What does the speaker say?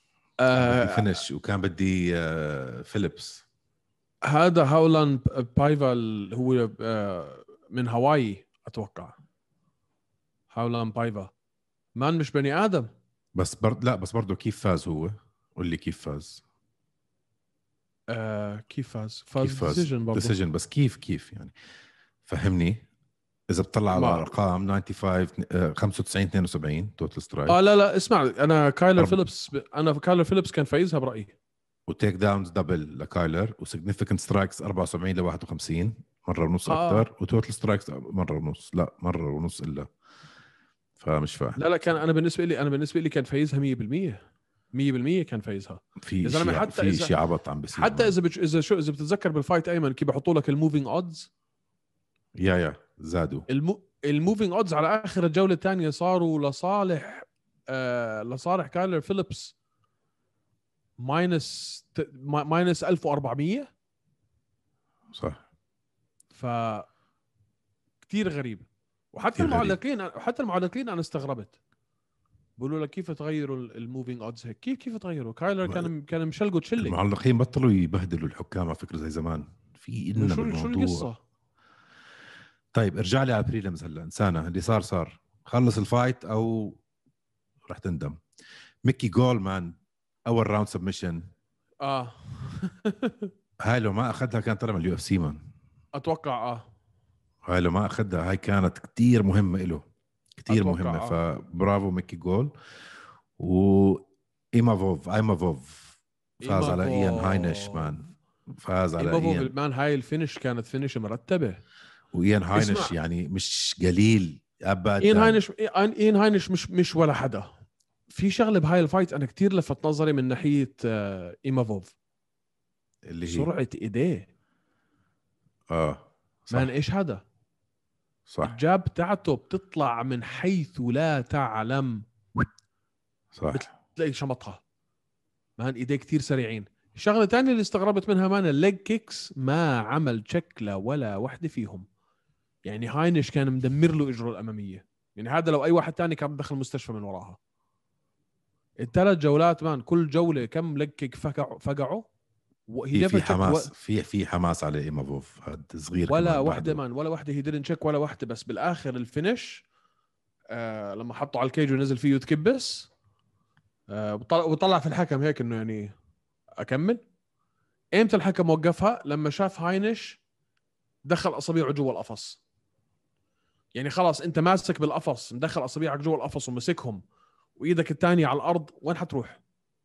آه، بدي فينش وكان بدي آه، فيليبس هذا هاولان ب- بايفا ال- هو آه، من هاواي اتوقع هاولان بايفا مان مش بني ادم بس برد لا بس برضه كيف فاز هو قول لي كيف فاز آه، كيف فاز؟ فاز كيف فاز ديسيجن برضه ديسيجن بس كيف كيف يعني فهمني اذا بتطلع على ما- الارقام 95 آه، 95 72 توتال سترايك اه لا لا اسمع انا كايلر أربعة. فيليبس ب- انا كايلر فيليبس كان فايزها برايي وتيك داونز دبل لكايلر وسيجنفكنت سترايكس 74 ل 51 مره ونص آه. آه. اكثر وتوتال سترايكس مره ونص لا مره ونص الا فمش فاهم لا لا كان انا بالنسبه لي انا بالنسبه لي كان فايزها 100% 100% كان فايزها في يا زلمة شيء حتى في إذا- شيء عبط عم بيصير حتى معه. اذا بتش... اذا شو اذا بتتذكر بالفايت ايمن كيف بحطوا لك الموفينج اودز يا يا زادوا الم... الموفينج اودز على اخر الجوله الثانيه صاروا لصالح آه لصالح كايلر فيليبس ماينس ت... ما- ماينس 1400 صح ف كثير غريب وحتى كتير غريب. المعلقين حتى المعلقين انا استغربت بيقولوا لك كيف تغيروا الموفينج اودز هيك كيف كيف تغيروا كايلر ما- كان كان مشلقه تشلي المعلقين بطلوا يبهدلوا الحكام على فكره زي زمان في إلنا شو شو بالموضوع القصه طيب ارجع لي على البريلمز هلا انسانه اللي صار صار خلص الفايت او رح تندم ميكي جولمان اول راوند سبمشن اه هاي لو ما اخذها كان طلع من اليو اف سي مان اتوقع اه هاي لو ما اخذها هاي كانت كتير مهمه له كتير أتوقع، مهمه آه. فبرافو ميكي جول و ايمافوف ايمافوف فاز على ايان إيمافوف. هاينش مان فاز على ايمافوف ايان المان إيه، هاي الفينش كانت فينش مرتبه وايان هاينش اسمع. يعني مش قليل ابدا اين هاينش اين إين هاينش مش مش ولا حدا في شغله بهاي الفايت انا كتير لفت نظري من ناحيه آه، ايمافوف اللي هي سرعه ايديه اه صح مان ايش هذا؟ صح الجاب تاعته بتطلع من حيث لا تعلم صح بت- تلاقي شمطها مان ايديه كثير سريعين الشغله الثانيه اللي استغربت منها مان الليج كيكس ما عمل شكله ولا وحده فيهم يعني هاينش كان مدمر له اجره الاماميه يعني هذا لو اي واحد تاني كان دخل المستشفى من وراها الثلاث جولات مان كل جوله كم ليج كيك فقعوا فقعوا وهي في, في حماس في في حماس على ايمافوف هاد صغير ولا كمان واحدة بعده. مان ولا واحدة هي didn't check ولا واحدة بس بالآخر الفينش آه لما حطوا على الكيج ونزل فيه يتكبس آه وطلع, وطلع في الحكم هيك انه يعني اكمل امتى الحكم وقفها لما شاف هاينش دخل اصابيعه جوا القفص يعني خلاص انت ماسك بالقفص مدخل اصابيعك جوا القفص ومسكهم وايدك الثانيه على الارض وين حتروح؟